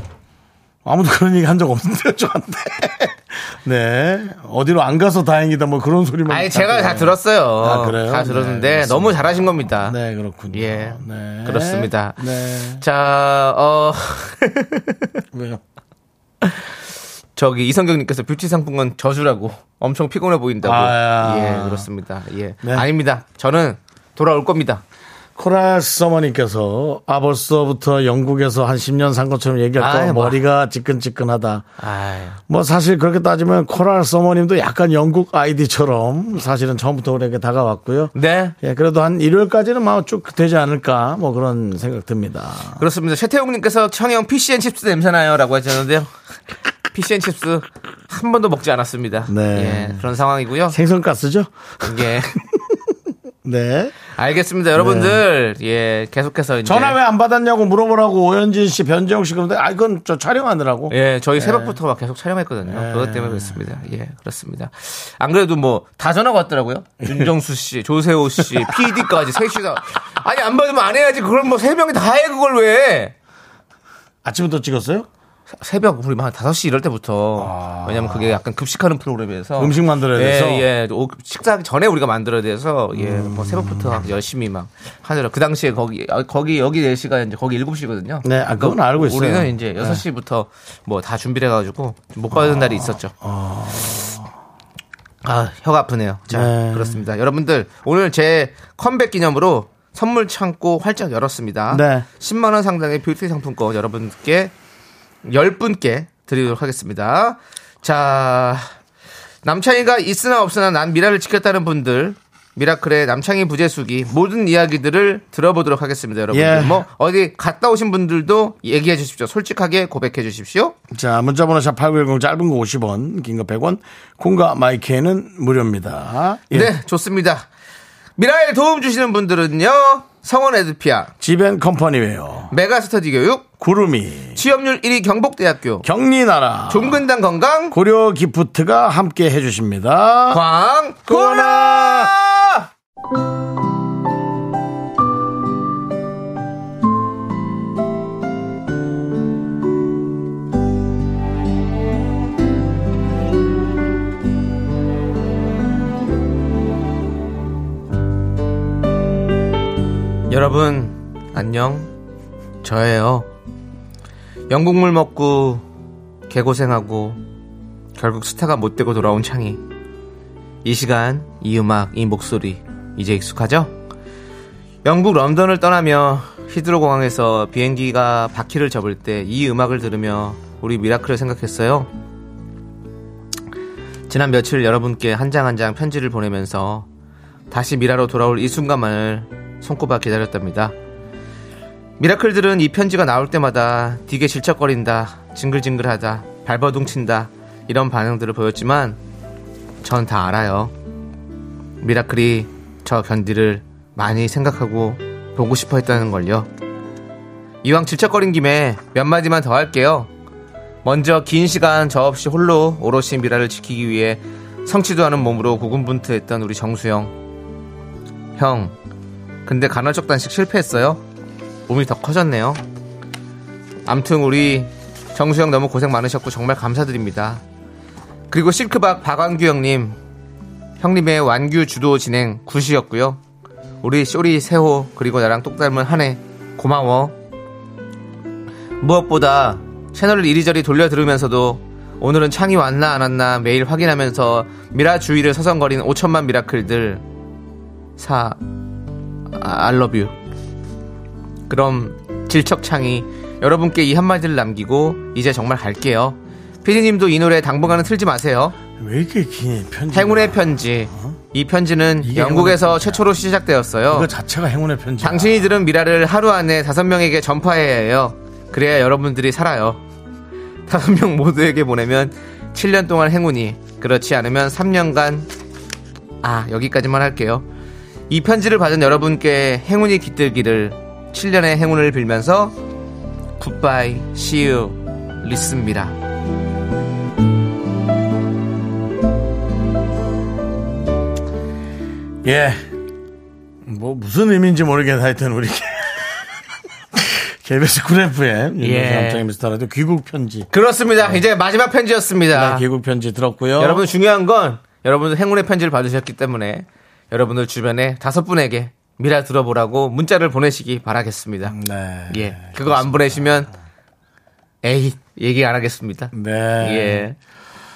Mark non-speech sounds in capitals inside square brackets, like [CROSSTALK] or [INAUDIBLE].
아무도 그런 얘기 한 적 없는데요, 저한테. [LAUGHS] 네. 어디로 안 가서 다행이다, 뭐 그런 소리만. 아니, 제가 다 들어요. 들었어요. 아, 그래요? 다 네, 들었는데 그렇습니다. 너무 잘하신 겁니다. 네, 그렇군요. 예. 네. 그렇습니다. 네. 자, 어, [LAUGHS] 왜요? 저기 이성경님께서 뷰티 상품권 저주라고 엄청 피곤해 보인다고. 아, 야. 예, 그렇습니다. 예. 네. 아닙니다. 저는 돌아올 겁니다. 코라스 서머님께서 아 벌써부터 영국에서 한 10년 산 것처럼 얘기할 아이, 거 뭐. 머리가 지끈지끈하다. 아유. 뭐 사실 그렇게 따지면 코라스 서머님도 약간 영국 아이디처럼 사실은 처음부터 우리에게 다가왔고요. 네. 예, 그래도 한 일요일까지는 막쭉 되지 않을까 뭐 그런 생각 듭니다. 그렇습니다. 최태웅님께서 청형 피시앤칩스 냄새나요라고 하셨는데요. [LAUGHS] 피시앤칩스 한 번도 먹지 않았습니다. 네. 예, 그런 상황이고요. 생선가스죠? [LAUGHS] 예, 네. 알겠습니다. 여러분들 예 계속해서 이제 전화 왜 안 받았냐고 물어보라고 오현진 씨, 변재영 씨 그런데 아 이건 저 촬영하느라고. 예 저희 새벽부터 막 계속 촬영했거든요. 네. 그것 때문에 그렇습니다. 예 그렇습니다. 안 그래도 뭐 다 전화가 왔더라고요. 예. 윤정수 씨, 조세호 씨, PD까지 셋이서 아니 안 받으면 안 해야지. 그걸 뭐 세 명이 다 해 그걸 왜? 아침부터 찍었어요? 새벽 우리 한 5시 이럴 때부터 왜냐면 그게 약간 급식하는 프로그램에서 아. 음식 만들어야 예, 돼서? 예, 오- 식사하기 전에 우리가 만들어야 돼서 예, 음. 뭐 새벽부터 막 열심히 막 하느라 그 당시에 거기 아, 거기 여기 4시가 이제 거기 7시거든요. 네, 아, 그건 알고 있어요. 네. 우리는 이제 6시부터 뭐 다 준비를 해 가지고 못 받은 날이 있었죠. 아, 혀가 아프네요. 자, 네. 그렇습니다. 여러분들, 오늘 제 컴백 기념으로 선물 창고 활짝 열었습니다. 네. 10만 원 상당의 뷰티 상품권 여러분께 10분께 드리도록 하겠습니다. 자, 남창희가 있으나 없으나 난 미라를 지켰다는 분들 미라클의 남창희 부재수기 모든 이야기들을 들어보도록 하겠습니다, 여러분. 예. 들뭐 어디 갔다 오신 분들도 얘기해 주십시오. 솔직하게 고백해 주십시오. 자, 문자번호 샵 8910 짧은 거 50원, 긴 거 100원, 콩과 마이크에는 무료입니다. 예. 네, 좋습니다. 미라에 도움 주시는 분들은요. 성원 에드피아, 지벤 컴퍼니웨어, 메가스터디 교육, 구름이, 취업률 1위 경북대학교, 경리나라, 종근당 건강, 고려 기프트가 함께 해주십니다. 광고라! 고라! 여러분 안녕 저예요 영국물 먹고 개고생하고 결국 스타가 못되고 돌아온 창희 이 시간 이 음악 이 목소리 이제 익숙하죠? 영국 런던을 떠나며 히드로 공항에서 비행기가 바퀴를 접을 때 이 음악을 들으며 우리 미라클을 생각했어요 지난 며칠 여러분께 한 장 한 장 편지를 보내면서 다시 미라로 돌아올 이 순간만을 손꼽아 기다렸답니다. 미라클들은 이 편지가 나올 때마다 되게 질척거린다, 징글징글하다, 발버둥친다 이런 반응들을 보였지만 전 다 알아요. 미라클이 저 견디를 많이 생각하고 보고 싶어 했다는 걸요. 이왕 질척거린 김에 몇 마디만 더 할게요. 먼저 긴 시간 저 없이 홀로 오롯이 미라를 지키기 위해 성취도 않은 몸으로 고군분투했던 우리 정수영. 형, 근데 간헐적 단식 실패했어요. 몸이 더 커졌네요. 암튼 우리 정수형 너무 고생 많으셨고 정말 감사드립니다. 그리고 실크박 박완규 형님, 형님의 완규 주도 진행 9시였고요. 우리 쇼리 세호 그리고 나랑 똑 닮은 한해 고마워. 무엇보다 채널을 이리저리 돌려 들으면서도 오늘은 창이 왔나 안 왔나 매일 확인하면서 미라 주위를 서성거린 5천만 미라클들 사 아, I love you. 그럼 질척창이 여러분께 이 한마디를 남기고 이제 정말 갈게요. 피디님도 이 노래 당분간은 틀지 마세요. 왜 이렇게 긴 편지? 행운의 편지. 이 편지는 이게 영국에서 행운의 그렇죠. 최초로 시작되었어요. 그거 자체가 행운의 편지. 당신이 들은 미라를 하루 안에 다섯 명에게 전파해야 해요. 그래야 여러분들이 살아요. [LAUGHS] 다섯 명 모두에게 보내면 7년 동안 행운이, 그렇지 않으면 3년간, 아, 여기까지만 할게요. 이 편지를 받은 여러분께 행운이 깃들기를 7년의 행운을 빌면서 굿바이, see you, 리스입니다. 예. 뭐 무슨 의미인지 모르겠는데 하여튼 우리 [LAUGHS] KBS 쿨 FM 예. 윤정수 남창희 미스터라디오 귀국 편지. 네, 그렇습니다. 이제 마지막 편지였습니다. 귀국 편지 들었고요. 여러분 중요한 건 여러분들 행운의 편지를 받으셨기 때문에 여러분들 주변에 다섯 분에게 미라 들어보라고 문자를 보내시기 바라겠습니다. 네. 예, 그거 안 보내시면 에이 얘기 안 하겠습니다. 네. 예,